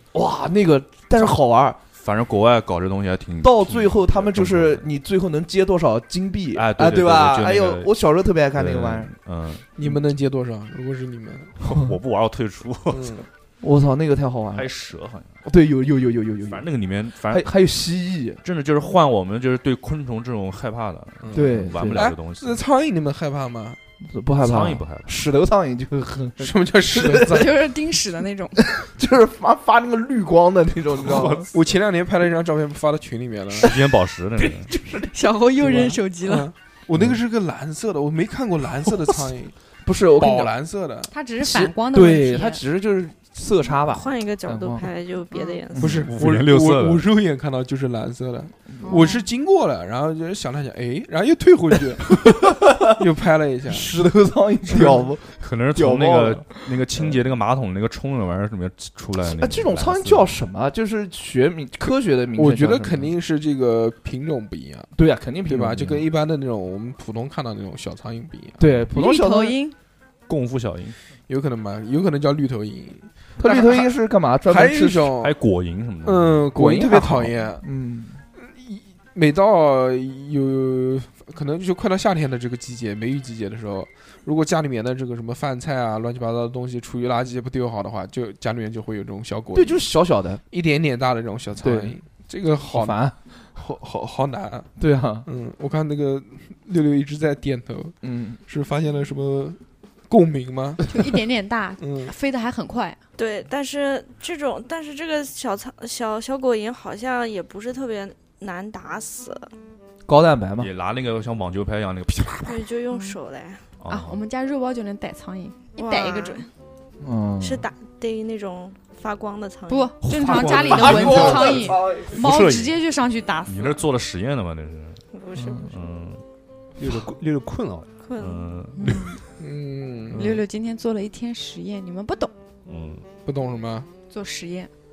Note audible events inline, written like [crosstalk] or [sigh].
哇，那个但是好玩儿，反正国外搞这东西还挺到最后他们就挺重口味是的你最后能接多少金币哎对啊，对对对？吧就那哎呦个，我小时候特别爱看那个玩意儿，对嗯，你们能接多少？如果是你们， [laughs] 嗯我不玩，我退出。我操，那个太好玩还了有。蛇好像，对，有有有有有有有反正，那个里面，反还正还有蜥蜴，真的就是换我们就是对昆虫这种害怕的，嗯对哎玩不对了这东西那。苍蝇你们害怕吗？不害怕，苍蝇不害怕，屎头苍蝇就很什么叫石头啊就是盯屎的那种。 [laughs] 就是发发那个绿光的那种，你知道吗？ [laughs] 我前两天拍了一张照片，发到群里面了。时间宝石那个。 [laughs] [laughs] 小侯又扔手机了，嗯我那个是个蓝色的，我没看过蓝色的苍蝇，不是，我跟你宝讲，蓝色的， [laughs] 它只是反光的问题。对，它只是就是色差吧。换一个角嗯度哦拍就别的颜色。不是嗯五我颜六色的我我肉眼看到就是蓝色的，哦我是经过了，然后就想了想，哎，然后又退回去，又拍了 [laughs] 一下。石头苍蝇屌不？可能是从那屌爆个了那个清洁那个马桶那个冲的玩意儿里面出来的那哎，个。这种苍蝇叫什么？就是学名科学的名称叫我什觉么。得肯定是这个品种不一样，对啊，肯定对吧？就品种跟一般的那种我们普通看到那种小苍蝇不一样，对普通绿小头苍蝇，鹰，共赴小蝇，有可能吧？有可能叫绿头蝇，它绿头鹰是干嘛？专还门有一吃种还有果蝇什么的。嗯，果果蝇蝇特还别好讨厌，嗯，每到有可能就快到夏天的这个季节，梅雨季节的时候，如果家里面的这个什么饭菜啊、乱七八糟的东西、厨余垃圾不丢好的话，就家里面就会有这种小果蝇，对，就是小小的，一点点大的这种小苍对蝇，这个好好烦。好好好难啊。 [laughs] 对啊，嗯，我看那个六六一直在点头，嗯，是发现了什么共鸣吗？，就一点点大嗯，飞得还很快。对，但是这种，但是这个小苍小小果蝇好像也不是特别难打死，高蛋白嘛。也拿那个像网球拍一样那个噼啪对，就用手嘞，哦啊，我们家肉包就能逮苍蝇，一哇逮一个准。嗯，是打逮那种发光的苍蝇。 [laughs] 不，正常家里的蚊子、苍蝇、猫射直接就上去打死你。那是做了实验的吗？那是，不，不是不是嗯六六困六六困了，困了。嗯嗯嗯，六六今天做了一天实验，你们不懂嗯，不懂什么，做实验，